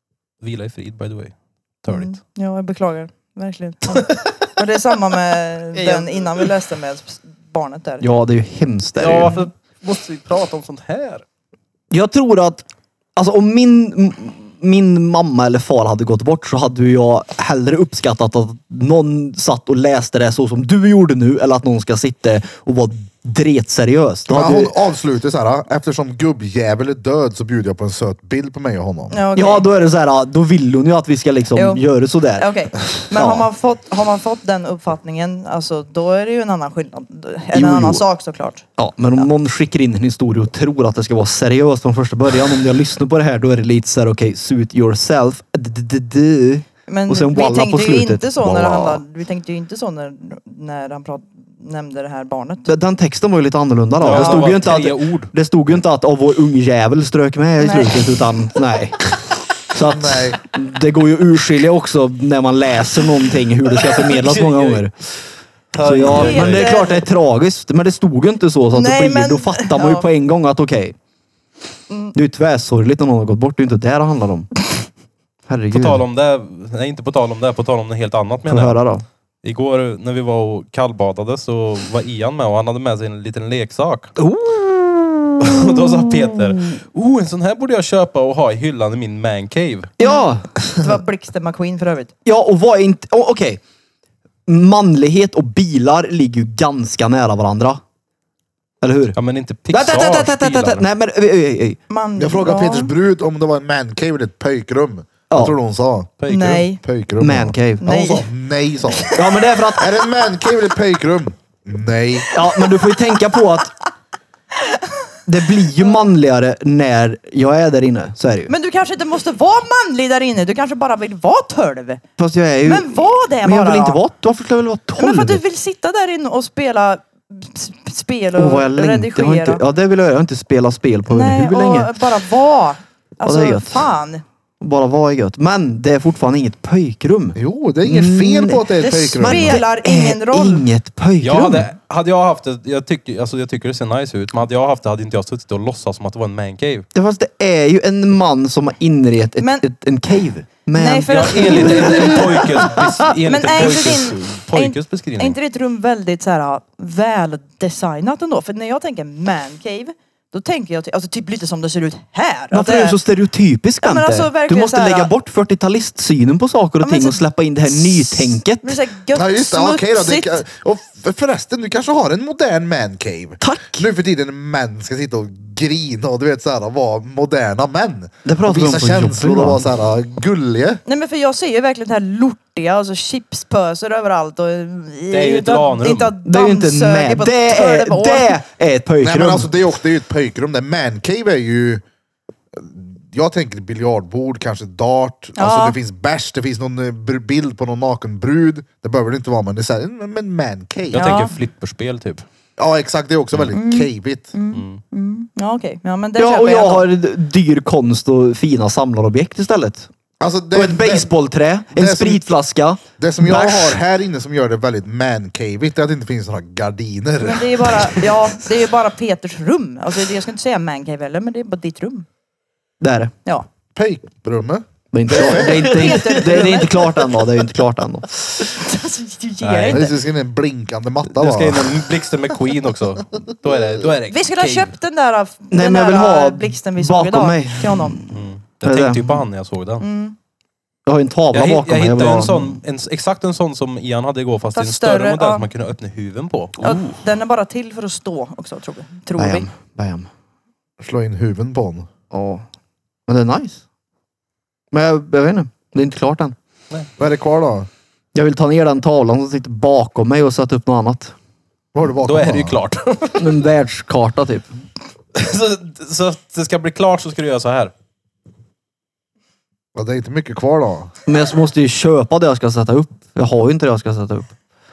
Vila i frid, by the way. Törligt. Mm. Ja, jag beklagar. Verkligen. Ja. Och det är samma med den innan vi läste med barnet där. Ja, det är ju hemskt. Det är Ja, ju. varför måste vi prata om sånt här? Jag tror att, alltså om min, m- min mamma eller far hade gått bort så hade ju jag hellre uppskattat att någon satt och läste det så som du gjorde nu, eller att någon ska sitta och vara dretseriös. Då Men hade hon ju, avslutar så här. Eftersom gubbjävel är död så bjuder jag på en söt bild på mig och honom. Ja, okej. ja, då är det så här, ja, då vill hon ju att vi ska liksom Jo. göra sådär. Okej, men Ja. har, man fått, har man fått den uppfattningen, alltså, då är det ju en annan skillnad. En Jo, annan jo. sak såklart. Ja, men om någon skickar in en historia och tror att det ska vara seriöst från första början. Om jag lyssnar på det här då är det lite så här, okej, suit yourself. D-d-d-d. Men Och sen vi walla tänkte på ju slutet. inte så när det Walla. handlade, vi tänkte ju inte så när, när han prat, nämnde det här barnet. Den- Den texten var ju lite annorlunda då. Ja, det, det stod var ju inte att, tre ord. det stod ju inte att av vår ungjävel strök med i Nej. slutet utan nej. Så att Nej. det går ju att urskilja också när man läser någonting hur det ska förmedlas många gånger. Så ja, men det är klart det är tragiskt. Men det stod ju inte så. så att Nej, det blir, men- Då fattar man ju ja. Mm. på en gång att okej. Det är ju tvärsorgligt när någon har gått bort. Det är ju inte det det handlar om. På Herregud. tal om det, nej inte på tal om det, på tal om något helt annat Får menar jag. höra då. Igår när vi var och kallbadade så var Ian med och han hade med sig en liten leksak. Och då sa Peter, oh en sån här borde jag köpa och ha i hyllan i min mancave. Ja! Det var Blixten McQueen för övrigt. Ja, och vad är inte... Oh, Okej. Manlighet och bilar ligger ju ganska nära varandra. Eller hur? Ja men inte Vänta, vänta, vänta, vänta, vänta. Nej, Pixar-stilar. men... Oj, oj, oj. Man, Jag frågade ja. Peters brud om det var en mancave eller ett pöjkrum. Ja. Jag tror hon sa. Pöjkrum. Nej. Pöjkrum. Mancave. Ja, hon sa Nej. nej. Sa. hon. Ja, men det är för att... är det en mancave eller ett pöjkrum? Nej. Ja, men du får ju tänka på att... Det blir ju manligare när jag är där inne. Så är det ju. Men du kanske inte måste vara manlig där inne, du kanske bara vill vara tolv. Fast jag är ju... Men var det Men jag bara vill då. inte vara... Varför skulle jag vilja vara tolv? Men för att du vill sitta där inne och spela s- spel och Åh, vad jag längtar. Jag redigera. har inte, ja, det vill jag. Jag har inte spelat spel på Nej, hur länge. och bara vara. Alltså, det är gött. fan. Och bara vara gött. Men det är fortfarande inget pöjkrum. Jo, det är inget fel på att det är ett Det pojkrum. smakar- Spelar ingen roll. inget pöjkrum. Jag hade, hade jag haft det, jag tycker, alltså jag tycker det ser nice ut, men hade jag haft det hade inte jag suttit och låtsats som att det var en mancave. Det, fast det är ju en man som har inrett ett, Men- ett, en cave. Men Nej, för- Ja, enligt en pojkes, bes- enligt Men en är inte, pojkes, din, är, pojkes inte- är beskrivning. inte ditt rum väldigt så här, ah, väldesignat ändå? För när jag tänker mancave, då tänker jag ty- alltså, typ lite som det ser ut här. Att varför det är du så stereotypisk Ja, men Ante? alltså, Du verkligen måste så här- lägga bort 40-talistsynen på saker och Ja, men ting så- och släppa in det här nytänket. Det blir så här gött, Ja just det, okej då. Det, smutsigt. kan- och för- förresten, du kanske har en modern mancave? Tack! Nu för tiden när män ska sitta och grina och du vet såhär, vara moderna män. Det pratar och vi om visa på känslor jobbet, och va? vara såhär gulliga. Nej men för jag ser ju verkligen det här lortiga, alltså chipspöser överallt och... Det är ju ett LAN-rum. Inte Det är ju inte en dammsöger man. på Det är, 12 år. det är ett Nej pöjkrum. men alltså det är också det är ju ett pojkrum. Det mancave är ju... Jag tänker biljardbord, kanske dart. Alltså Ja. det finns bärs, det finns någon eh, br- bild på någon naken brud. Det behöver det inte vara men det är såhär, men men mancave. Jag Ja. Ja. tänker flipperspel typ. type. exakt, det är också väldigt Mm. caveigt. Ja okej, ja men det ja, köper och jag ändå. har dyr konst och fina samlarobjekt istället. Alltså, det, och ett baseballträ, en det som- spritflaska. Det, det som jag bärs. har här inne som gör det väldigt mancaveigt är att det inte finns några gardiner. Men det är ju bara, ja, det är ju bara Peters rum. Alltså det- jag ska inte säga mancave heller, men det är bara ditt rum. Det är det. Ja. Pöjkrummet. Det är inte, klart. det är inte, det är inte klart än då. Det är inte klart än då. Alltså, du ger Nej. Det inte. ska in en blinkande matta Du ska bara. in en Blixten McQueen också. Då är det, då är det Vi skulle ha cave. köpt den där, Nej, den men jag vill där äh, ha blixten vi såg bakom idag mig. till honom. Är Mm. Jag det tänkte ju det? på han när jag såg den. Jag har ju en tavla Jag, hit- bakom jag mig. vill hittade ha en sån, en, exakt en sån som Ian hade igår fast, Fast i en större, större, modell ja. som man kunde öppna huven på. Ja, den är bara till för att stå också, tror vi. Tror vi. Bam, bam. Slå in huven på honom. Ja. Men det är nice. Men jag, jag vet inte. Det är inte klart än. Vad är det kvar då? Jag vill ta ner den tavlan som sitter bakom mig och sätta upp något annat. Vad har du bakom? Då är det ju bara? klart. En världskarta typ. så, så att det ska bli klart så ska du göra så här. Ja, det är inte mycket kvar då. Men jag måste ju köpa det jag ska sätta upp. Jag har ju inte det jag ska sätta upp.